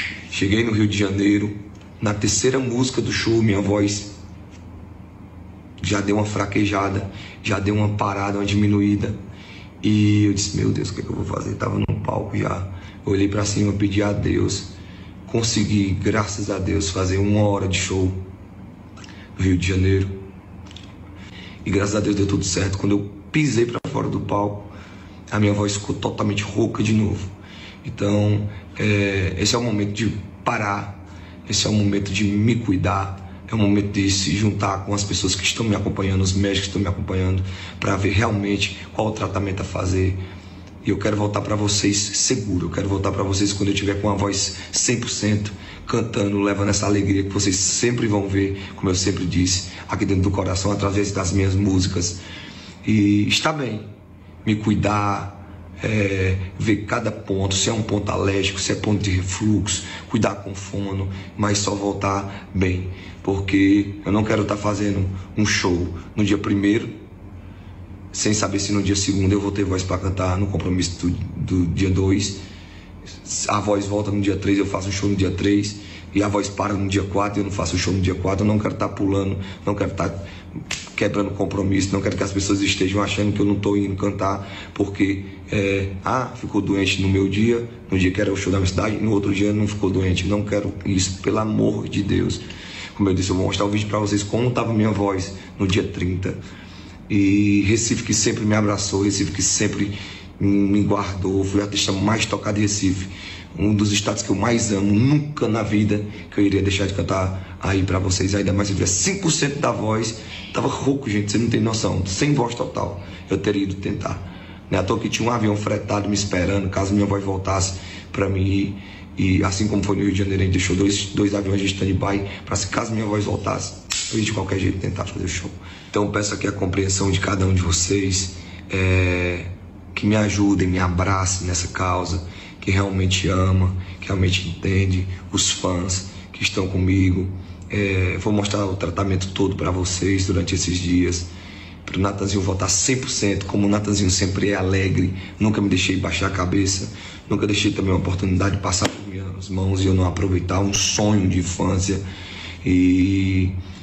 Cheguei no Rio de Janeiro, na terceira música do show, minha voz já deu uma fraquejada, já deu uma parada, uma diminuída. E eu disse, meu Deus, o que, é que eu vou fazer? Tava no palco já. Eu olhei para cima, pedi a Deus. Consegui, graças a Deus, fazer uma hora de show no Rio de Janeiro. E graças a Deus deu tudo certo. Quando eu pisei para fora do palco, a minha voz ficou totalmente rouca de novo. Então, é, esse é o momento de parar, esse é o momento de me cuidar, É o momento de se juntar com as pessoas que estão me acompanhando, os médicos que estão me acompanhando, para ver realmente qual o tratamento a fazer. E eu quero voltar para vocês seguro. Eu quero voltar para vocês quando eu tiver com a voz 100%, cantando, levando essa alegria que vocês sempre vão ver, como eu sempre disse, aqui dentro do coração, através das minhas músicas. E está bem, me cuidar, é, ver cada ponto, se é um ponto alérgico, se é ponto de refluxo, cuidar com fono, mas só voltar bem. Porque eu não quero estar tá fazendo um show no dia primeiro, sem saber se no dia segundo eu vou ter voz para cantar no compromisso do, do dia 2. A voz volta no dia 3, eu faço um show no dia 3 e a voz para no dia 4 e eu não faço o show no dia 4, eu não quero estar tá pulando, não quero estar tá quebrando compromisso, não quero que as pessoas estejam achando que eu não estou indo cantar porque, é, ah, ficou doente no meu dia, no dia que era o show da minha cidade, no outro dia não ficou doente. Não quero isso, pelo amor de Deus. Como eu disse, eu vou mostrar o vídeo para vocês como estava minha voz no dia 30. E Recife que sempre me abraçou, Recife que sempre me guardou, fui o artista mais tocado de Recife um dos estados que eu mais amo, nunca na vida que eu iria deixar de cantar aí para vocês, ainda mais se tivesse 5% da voz, tava rouco, gente, você não tem noção, sem voz total, eu teria ido tentar. Não é à toa que tinha um avião fretado me esperando, caso minha voz voltasse para mim ir, e assim como foi no Rio de Janeiro, a gente deixou dois, dois aviões de stand-by para se caso minha voz voltasse, eu ia de qualquer jeito tentar fazer o show. Então peço aqui a compreensão de cada um de vocês, é, que me ajudem, me abracem nessa causa, que realmente ama, que realmente entende, os fãs que estão comigo. É, vou mostrar o tratamento todo para vocês durante esses dias. Para o Natanzinho voltar 100%, como o Natanzinho sempre é alegre, nunca me deixei baixar a cabeça, nunca deixei também uma oportunidade de passar por minhas mãos e eu não aproveitar um sonho de infância. E,